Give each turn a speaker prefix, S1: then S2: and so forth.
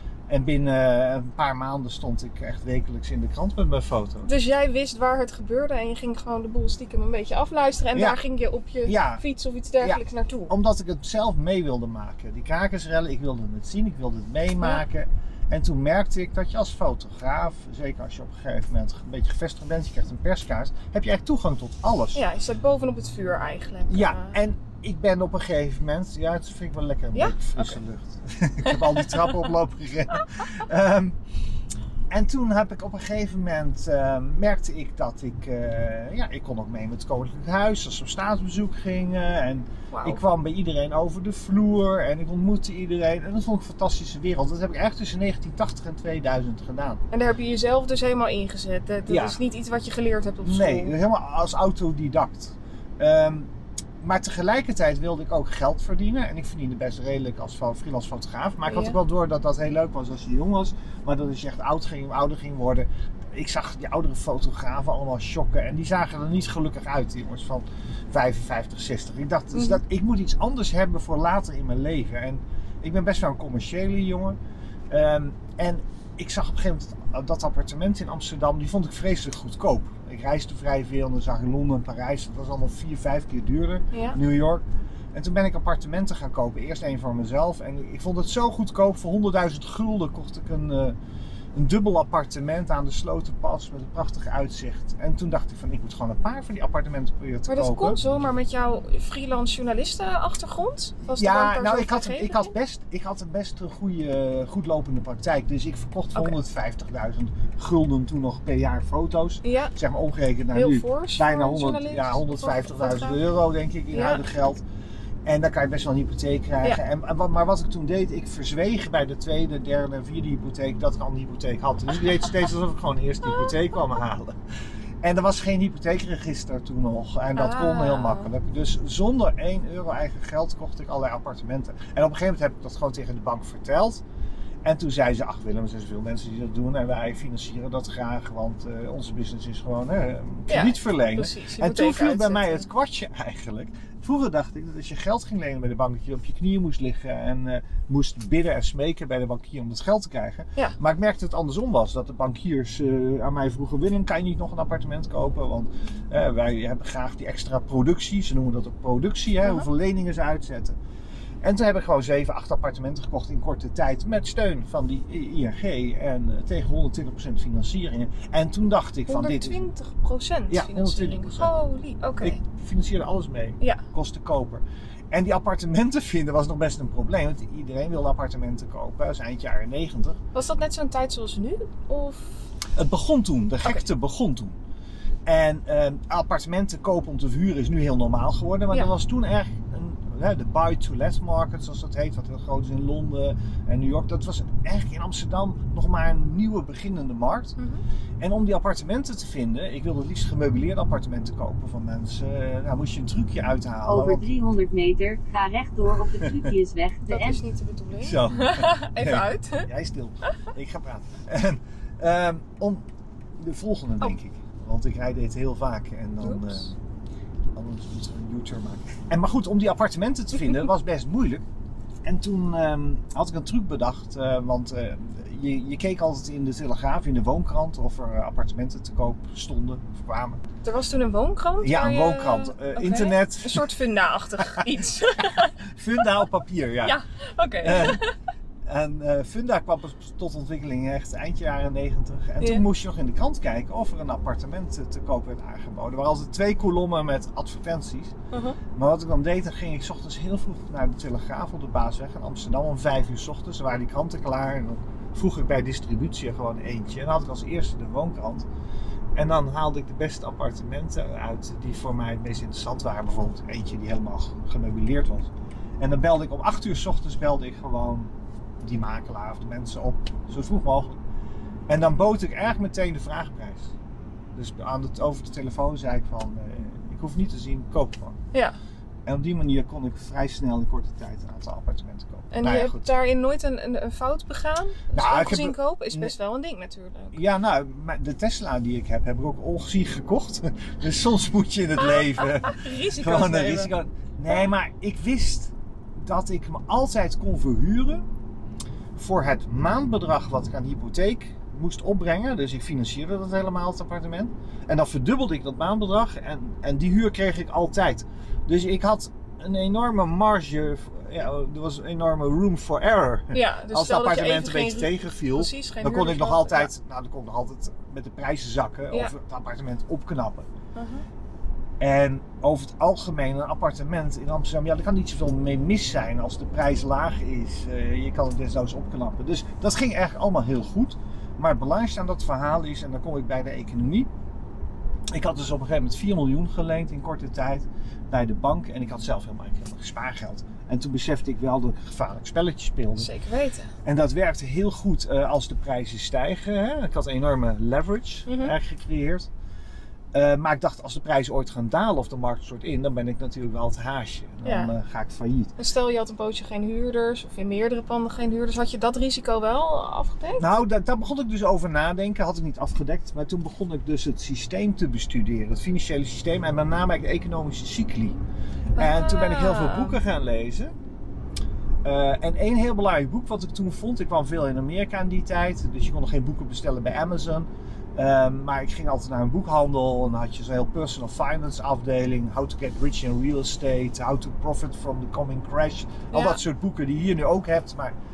S1: En binnen een paar maanden stond ik echt wekelijks in de krant met mijn foto.
S2: Dus jij wist waar het gebeurde en je ging gewoon de boel stiekem een beetje afluisteren. En
S1: Ja.
S2: daar ging je op je
S1: Ja.
S2: fiets of iets dergelijks naartoe.
S1: Omdat ik het zelf mee wilde maken. Die krakersrellen, ik wilde het zien, ik wilde het meemaken. En toen merkte ik dat je als fotograaf, zeker als je op een gegeven moment een beetje gevestigd bent, je krijgt een perskaart, heb je echt toegang tot alles.
S2: Ja, je staat bovenop het vuur eigenlijk.
S1: Ja,
S2: Eh,
S1: en ik ben op een gegeven moment, ja, het vind ik wel lekker, een
S2: Ja?
S1: beetje frisse lucht. ik heb al die trappen oplopen gegeven. Ehm, en toen heb ik op een gegeven moment, ehm, merkte ik dat ik, eh, ja, ik kon ook mee met het Koninklijk Huis als ze op staatsbezoek gingen. En ik kwam bij iedereen over de vloer en ik ontmoette iedereen. En dat vond ik een fantastische wereld. Dat heb ik echt tussen 1980 en 2000 gedaan.
S2: En daar heb je jezelf dus helemaal ingezet. Dat, dat
S1: Ja.
S2: is niet iets wat je geleerd hebt op school.
S1: Nee, helemaal als autodidact. Ehm, maar tegelijkertijd wilde ik ook geld verdienen. En ik verdiende best redelijk als freelance fotograaf. Maar ik had ook wel door dat dat heel leuk was als je jong was. Maar dat als je echt oud ging, ouder ging worden. Ik zag die oudere fotografen allemaal shocken. En die zagen er niet gelukkig uit, die jongens van 55, 60. Ik dacht, dus
S2: Mhm.
S1: dat, ik moet iets anders hebben voor later in mijn leven. En ik ben best wel een commerciële jongen. Ehm, en ik zag op een gegeven moment dat appartement in Amsterdam, die vond ik vreselijk goedkoop. Ik reisde vrij veel en dan zag ik Londen en Parijs. Dat was allemaal vier, vijf keer duurder.
S2: Ja.
S1: New York. En toen ben ik appartementen gaan kopen. Eerst één voor mezelf. En ik vond het zo goedkoop. Voor 100.000 gulden kocht ik een, eh, een dubbel appartement aan de Slotenpas met een prachtig uitzicht. En toen dacht ik van, ik moet gewoon een paar van die appartementen proberen te
S2: Maar dat
S1: kopen.
S2: komt zomaar met jouw freelance journalistenachtergrond? Was
S1: Ja, nou, ik had, ik, had best, ik had een best een goede, goed lopende praktijk. Dus ik verkocht voor
S2: Oké.
S1: 150.000 gulden toen nog per jaar foto's.
S2: Ja,
S1: Zeg maar omgerekend naar
S2: heel
S1: nu. bijna
S2: voor een
S1: 100,
S2: journalist,
S1: ja,
S2: of
S1: 150.000
S2: fotograaf.
S1: euro, denk ik, in
S2: Ja.
S1: huidig geld. En dan kan je best wel een hypotheek krijgen. En, maar wat ik toen deed, ik verzweeg bij de tweede, derde en vierde hypotheek dat ik al een hypotheek had. Dus ik deed steeds alsof ik gewoon eerst de hypotheek kwam halen. En er was geen hypotheekregister toen nog. En dat kon
S2: Ah.
S1: heel makkelijk. Dus zonder 1 euro eigen geld kocht ik allerlei appartementen. En op een gegeven moment heb ik dat gewoon tegen de bank verteld. En toen zei ze, ach Willem, er zijn zoveel mensen die dat doen en wij financieren dat graag, want eh, onze business is gewoon hè, krediet verlenen.
S2: Precies.
S1: En toen viel bij mij het kwartje eigenlijk. Vroeger dacht ik dat als je geld ging lenen bij de bank, dat je op je knieën moest liggen en eh, moest bidden en smeken bij de bankier om dat geld te krijgen.
S2: Ja.
S1: Maar ik merkte dat het andersom was. Dat de bankiers eh, aan mij vroegen, Willem, kan je niet nog een appartement kopen? Want eh, wij hebben graag die extra productie. Ze noemen dat ook productie, hè, hoeveel leningen ze uitzetten. En toen heb ik gewoon 7, 8 appartementen gekocht in korte tijd. Met steun van die ING en eh, tegen 120% financiering. En toen dacht ik van dit is...
S2: 120 procent
S1: Ja,
S2: financiering.
S1: 120%.
S2: Holy, oké.
S1: Ik financierde alles mee.
S2: Ja.
S1: Kosten koper. En die appartementen vinden was nog best een probleem. Want iedereen wilde appartementen kopen. Dat is eind jaren 90.
S2: Was dat net zo'n tijd zoals nu? Of...
S1: Het begon toen. De gekte begon toen. En eh, appartementen kopen om te verhuren is nu heel normaal geworden. Maar
S2: Ja.
S1: dat was toen echt een, hè, de buy-to-let market, zoals dat heet. Wat heel groot is in Londen en New York. Dat was eigenlijk in Amsterdam nog maar een nieuwe beginnende markt.
S2: Mhm.
S1: En om die appartementen te vinden, ik wilde het liefst gemeubileerde appartementen kopen van mensen. eh, Nou moest je een trucje uithalen.
S3: Over
S1: want-
S3: 300 meter, ga rechtdoor op de Truciusweg. De
S2: Dat is niet de bedoeling.
S1: Zo.
S2: Even
S1: Nee.
S2: uit.
S1: Jij stil. Ik ga praten. En, ehm, om de volgende, denk ik. Want ik rijd dit heel vaak en dan.
S2: Oh.
S1: Een U-turn maken. En maar goed, om die appartementen te vinden was best moeilijk. En toen ehm, had ik een truc bedacht. eh, want eh, je, je keek altijd in de Telegraaf, in de woonkrant, of er eh, appartementen te koop stonden of kwamen.
S2: Er was toen een woonkrant?
S1: Ja, een
S2: je-
S1: woonkrant. Internet,
S2: Een soort funda-achtig iets.
S1: funda op papier, ja.
S2: Ja. Oké.
S1: En eh, Funda kwam tot ontwikkeling echt eind jaren 90. En
S2: Ja.
S1: toen moest je nog in de krant kijken of er een appartement eh, te koop werd aangeboden. Er waren altijd twee kolommen met advertenties.
S2: Mhm.
S1: Maar wat ik dan deed, dan ging ik 's ochtends heel vroeg naar de Telegraaf op de Baasweg in Amsterdam. Om vijf uur 's ochtends dan waren die kranten klaar. En dan vroeg ik bij distributie gewoon eentje. En dan had ik als eerste de woonkrant. En dan haalde ik de beste appartementen uit die voor mij het meest interessant waren. Bijvoorbeeld eentje die helemaal gemeubileerd was. En dan belde ik om 8 uur 's ochtends belde ik gewoon die makelaar of de mensen op, zo vroeg mogelijk. En dan bood ik erg meteen de vraagprijs. Dus aan de, over de telefoon zei ik van, eh, ik hoef niet te zien, koop gewoon.
S2: Ja.
S1: En op die manier kon ik vrij snel in korte tijd een aantal appartementen kopen.
S2: En
S1: Nou
S2: je
S1: ja,
S2: hebt daarin nooit een, een, een fout begaan? Dus
S1: Nou, ik
S2: ongezien
S1: heb-
S2: kopen is best wel een ding natuurlijk.
S1: Ja, nou, de Tesla die ik heb, heb ik ook ongezien gekocht. dus soms moet je in het leven gewoon een
S2: nemen.
S1: risico. Nee, maar ik wist dat ik me altijd kon verhuren voor het maandbedrag wat ik aan hypotheek moest opbrengen. Dus ik financierde dat helemaal, het appartement. En dan verdubbelde ik dat maandbedrag en, en die huur kreeg ik altijd. Dus ik had een enorme marge, ja, er was een enorme room for error.
S2: Ja, dus
S1: Als het appartement een beetje tegenviel,
S2: Precies, geen
S1: dan kon ik nog altijd, nou, dan kon ik nog altijd met de prijzen zakken
S2: Ja.
S1: of het appartement opknappen.
S2: Mhm.
S1: En over het algemeen, een appartement in Amsterdam, ja, daar kan niet zoveel mee mis zijn als de prijs laag is. Eh, je kan het desnoods opknappen. Dus dat ging eigenlijk allemaal heel goed. Maar het belangrijkste aan dat verhaal is, en dan kom ik bij de economie. Ik had dus op een gegeven moment 4 miljoen geleend in korte tijd bij de bank. En ik had zelf helemaal geen spaargeld. En toen besefte ik wel dat ik een gevaarlijk spelletje speelde.
S2: Zeker weten.
S1: En dat werkte heel goed eh, als de prijzen stijgen. Hè? Ik had een enorme leverage eigenlijk gecreëerd. Eh, maar ik dacht, als de prijzen ooit gaan dalen of de markt stort in, dan ben ik natuurlijk wel het haasje. Dan
S2: Ja.
S1: eh, ga ik failliet.
S2: En stel je had een pootje geen huurders, of in meerdere panden geen huurders, had je dat risico wel afgedekt?
S1: Nou, daar, daar begon ik dus over nadenken. Had ik niet afgedekt. Maar toen begon ik dus het systeem te bestuderen. Het financiële systeem en met name de economische cycli. En toen ben ik heel veel
S2: Ah.
S1: boeken gaan lezen. Eh, en één heel belangrijk boek wat ik toen vond. Ik kwam veel in Amerika in die tijd. Dus je kon nog geen boeken bestellen bij Amazon. Ehm, maar ik ging altijd naar een boekhandel. En dan had je zo'n heel personal finance afdeling. How to get rich in real estate. How to profit from the coming crash. Al dat soort boeken die je hier nu ook hebt. Maar